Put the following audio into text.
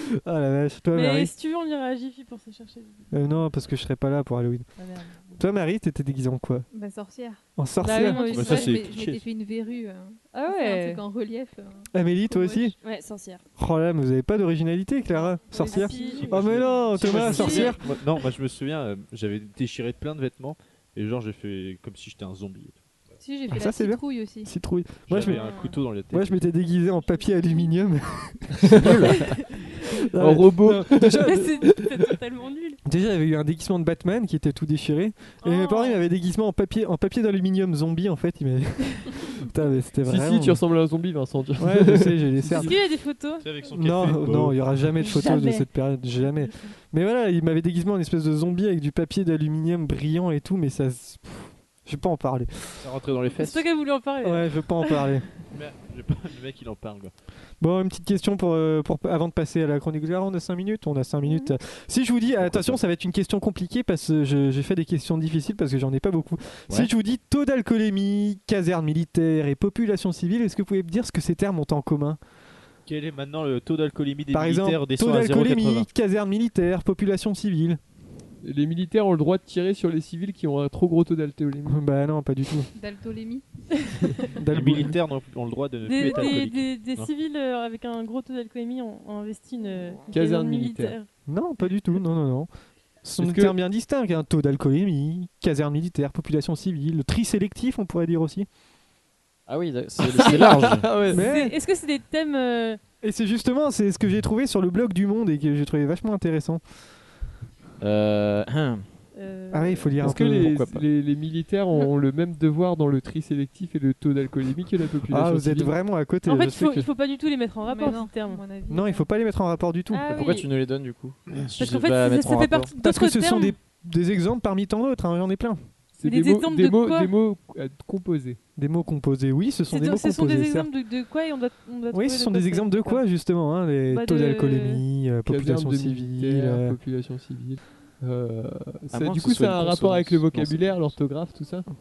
Ah la vache. Toi Mais Marie si tu veux, on ira à Jiffy pour se chercher. Euh, Non, parce que je serais pas là pour Halloween. Ah, merde. Toi Marie, t'étais déguisée en quoi Bah, sorcière. En oui, sorcière moi aussi. Bah, ça, je c'est m'étais- je cliché. m'étais fait une verrue. euh, Ah un ouais. truc en relief. euh. Amélie, toi aussi Ouais, sorcière. Oh là, mais vous avez pas d'originalité Clara Sorcière Ah, si. Oh mais non, Si, moi, je Thomas, me sorcière souviens- moi- Non, moi je me souviens, euh, j'avais déchiré plein de vêtements et genre j'ai fait comme si j'étais un zombie. et tout. Si, j'ai Ah, fait ça, la c'est bien. citrouille aussi. Citrouille. Moi, je J'avais me- un couteau dans la tête. Moi je m'étais déguisé en papier aluminium. Non, En mais- robot. non, déjà, C'est c'est totalement nul. déjà, j'avais eu un déguisement de Batman qui était tout déchiré. Et mes Oh. parents ils m'avaient déguisement en papier, en papier d'aluminium zombie en fait. Ils m'avaient... Putain, mais c'était Si, vraiment. si, tu ressembles à un zombie, Vincent. tu- Ouais, je sais, j'ai des Est-ce cernes. qu'il y a des photos Tu sais, avec son Non, café. non, il y aura jamais de photos de Jamais. cette période, jamais. Mais voilà, ils m'avaient déguisement en espèce de zombie avec du papier d'aluminium brillant et tout, mais ça. se- Pff, Je vais pas en parler. Ça rentrait dans les C'est fesses. toi qui as voulu en parler. Ouais, je vais pas en parler. Mais j'ai pas- Le mec il en parle. quoi. Bon, une petite question pour, euh, pour avant de passer à la chronique de Lara, On a 5 minutes On a 5 minutes. Si je vous dis, attention, ça va être une question compliquée parce que je- j'ai fait des questions difficiles parce que j'en ai pas beaucoup. Si je vous dis taux d'alcoolémie, caserne militaire et population civile, est-ce que vous pouvez me dire ce que ces termes ont en commun Quel est maintenant le taux d'alcoolémie des Par militaires exemple, taux descend à 0,80 d'alcoolémie, caserne militaire, population civile. Les militaires ont le droit de tirer sur les civils qui ont un trop gros taux d'alcoolémie. bah non, pas du tout. Daltolémie. Les D'alcool. militaires n'ont- ont le droit de ne plus Des, être des, alcooliques. des, des Non. civils euh, avec un gros taux d'alcoolémie ont, ont investi une, euh, une Caserne militaire. Non, pas du tout. Non, non, non. Ce sont Est-ce des que- termes bien distincts. hein. Taux d'alcoolémie, caserne militaire, population civile, le tri sélectif, on pourrait dire aussi. Ah oui, d'ac- c'est c'est large. Mais- C'est- Est-ce que c'est des thèmes euh, Et c'est justement c'est ce que j'ai trouvé sur le blog du Monde et que j'ai trouvé vachement intéressant. Euh, hum. euh, Ah ouais, il faut lire un Est-ce que peu. Ah, les, pourquoi pas. les, les militaires ont, ont le même devoir dans le tri sélectif et le taux d'alcoolémie que la population Ah, vous êtes civile vraiment à côté. En fait, je il sais faut, que- il faut pas du tout les mettre en rapport Mais ces termes. à mon avis. Non, il faut pas les mettre en rapport du tout. Ah Pourquoi oui. tu nous les donnes du coup Si Parce c'est qu'en fait, pas à ça, mettre ça en fait rapport. partie Parce que d'autres ce sont termes. des, des exemples parmi tant d'autres. hein, J'en ai plein. C'est Mais des mots, exemples des, de mots, quoi des mots euh, à composer. Des mots composés, oui, ce sont C'est- des mots Ce sont des composés. certes. exemples de, de quoi et on doit, on doit trouver Oui, ce de sont quoi des c'est- exemples de quoi justement hein, Les Bah, taux de- d'alcoolémie, euh, population Caserne de civile. militaires, euh, Ah population civile. Euh, ça- moins du que coup, ce soit ça a un une rapport avec le consonance. Non, c'est- vocabulaire, l'orthographe, tout ça